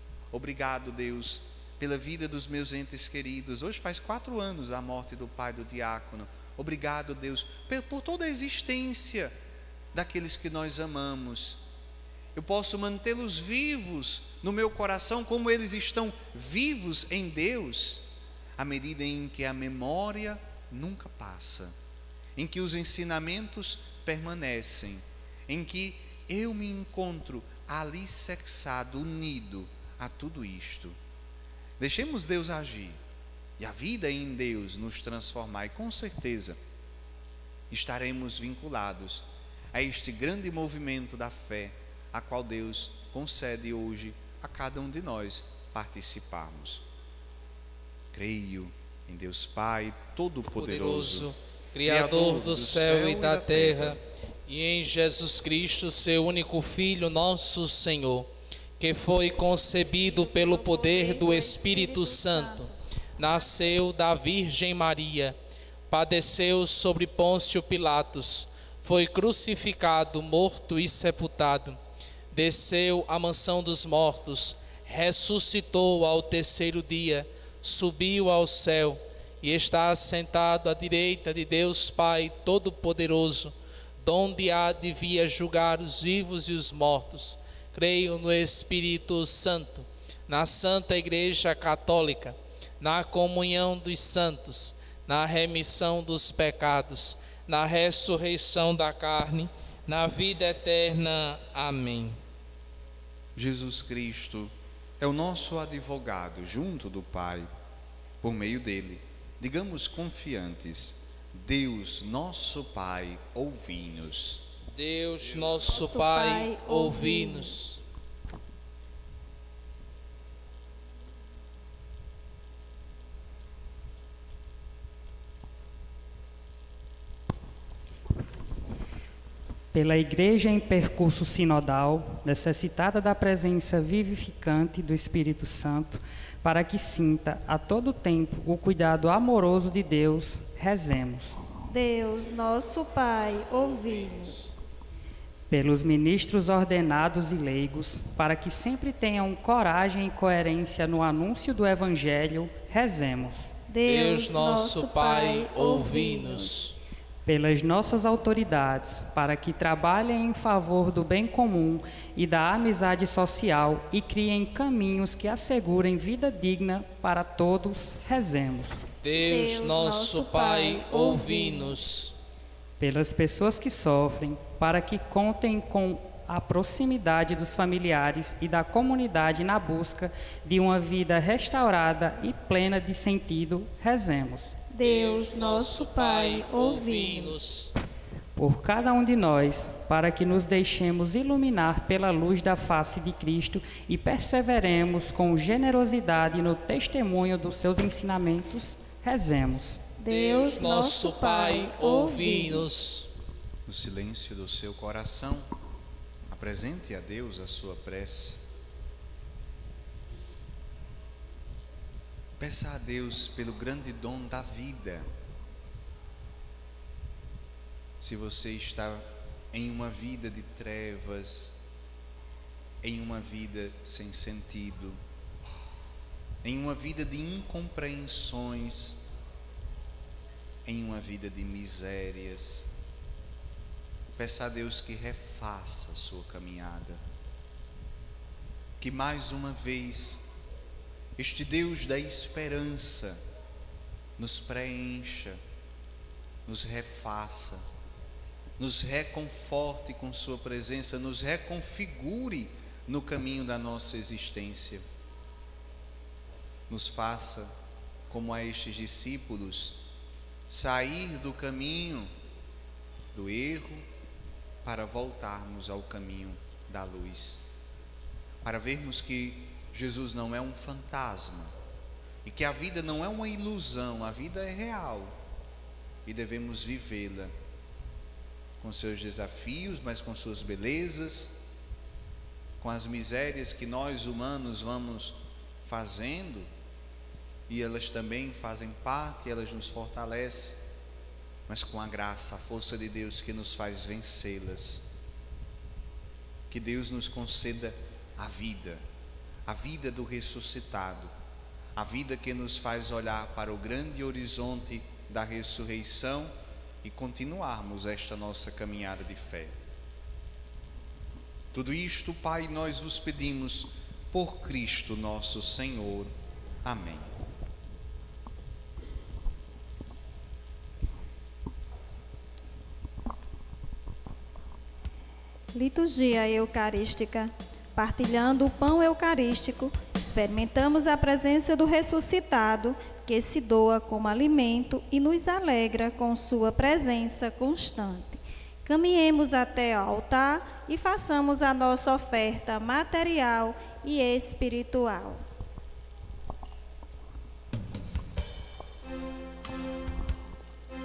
Obrigado, Deus, pela vida dos meus entes queridos. Hoje faz quatro anos da morte do pai do diácono. Obrigado, Deus, por toda a existência daqueles que nós amamos. Eu posso mantê-los vivos no meu coração, como eles estão vivos em Deus, à medida em que a memória nunca passa, em que os ensinamentos permanecem em que eu me encontro alicerçado, unido a tudo isto. Deixemos Deus agir e a vida em Deus nos transformar, e com certeza estaremos vinculados a este grande movimento da fé, a qual Deus concede hoje a cada um de nós participarmos. Creio em Deus Pai Todo-Poderoso, Criador do céu e da terra e em Jesus Cristo, seu único Filho, nosso Senhor, que foi concebido pelo poder do Espírito Santo, nasceu da Virgem Maria, padeceu sobre Pôncio Pilatos, foi crucificado, morto e sepultado, desceu à mansão dos mortos, ressuscitou ao terceiro dia, subiu ao céu e está assentado à direita de Deus Pai Todo-Poderoso donde há de vir julgar os vivos e os mortos. Creio no Espírito Santo, na Santa Igreja Católica, na comunhão dos santos, na remissão dos pecados, na ressurreição da carne, na vida eterna. Amém. Jesus Cristo é o nosso advogado junto do Pai, por meio dele. Digamos confiantes Deus, nosso Pai, ouvi-nos. Deus, nosso Pai, ouvi-nos. Pela Igreja em percurso sinodal, necessitada da presença vivificante do Espírito Santo, para que sinta a todo tempo o cuidado amoroso de Deus, rezemos. Deus, nosso Pai, ouvi-nos. Pelos ministros ordenados e leigos, para que sempre tenham coragem e coerência no anúncio do Evangelho, rezemos. Deus, nosso Pai, ouvi-nos. Pelas nossas autoridades, para que trabalhem em favor do bem comum e da amizade social e criem caminhos que assegurem vida digna para todos, rezemos. Deus, Deus, nosso nosso Pai, Pai, ouvi-nos. pelas pessoas que sofrem, para que contem com a proximidade dos familiares e da comunidade na busca de uma vida restaurada e plena de sentido, rezemos. Deus, nosso Pai, ouvi-nos. Por cada um de nós, para que nos deixemos iluminar pela luz da face de Cristo e perseveremos com generosidade no testemunho dos seus ensinamentos, rezemos. Deus, nosso Pai, ouvi-nos. No silêncio do seu coração, apresente a Deus a sua prece. Peça a Deus pelo grande dom da vida. Se você está em uma vida de trevas, em uma vida sem sentido, em uma vida de incompreensões, em uma vida de misérias, peça a Deus que refaça a sua caminhada. Que mais uma vez este Deus da esperança nos preencha, nos refaça, nos reconforte com Sua presença, nos reconfigure no caminho da nossa existência. Nos faça, como a estes discípulos, sair do caminho do erro para voltarmos ao caminho da luz, para vermos que Jesus não é um fantasma. E que a vida não é uma ilusão, a vida é real. E devemos vivê-la com seus desafios, mas com suas belezas, com as misérias que nós humanos vamos fazendo e elas também fazem parte, elas nos fortalecem, mas com a graça, a força de Deus que nos faz vencê-las. Que Deus nos conceda a vida a vida do ressuscitado, a vida que nos faz olhar para o grande horizonte da ressurreição e continuarmos esta nossa caminhada de fé. Tudo isto, Pai, nós vos pedimos por Cristo nosso Senhor. Amém. Liturgia Eucarística. Partilhando o pão eucarístico, experimentamos a presença do ressuscitado, que se doa como alimento e nos alegra com sua presença constante. Caminhemos até o altar e façamos a nossa oferta material e espiritual.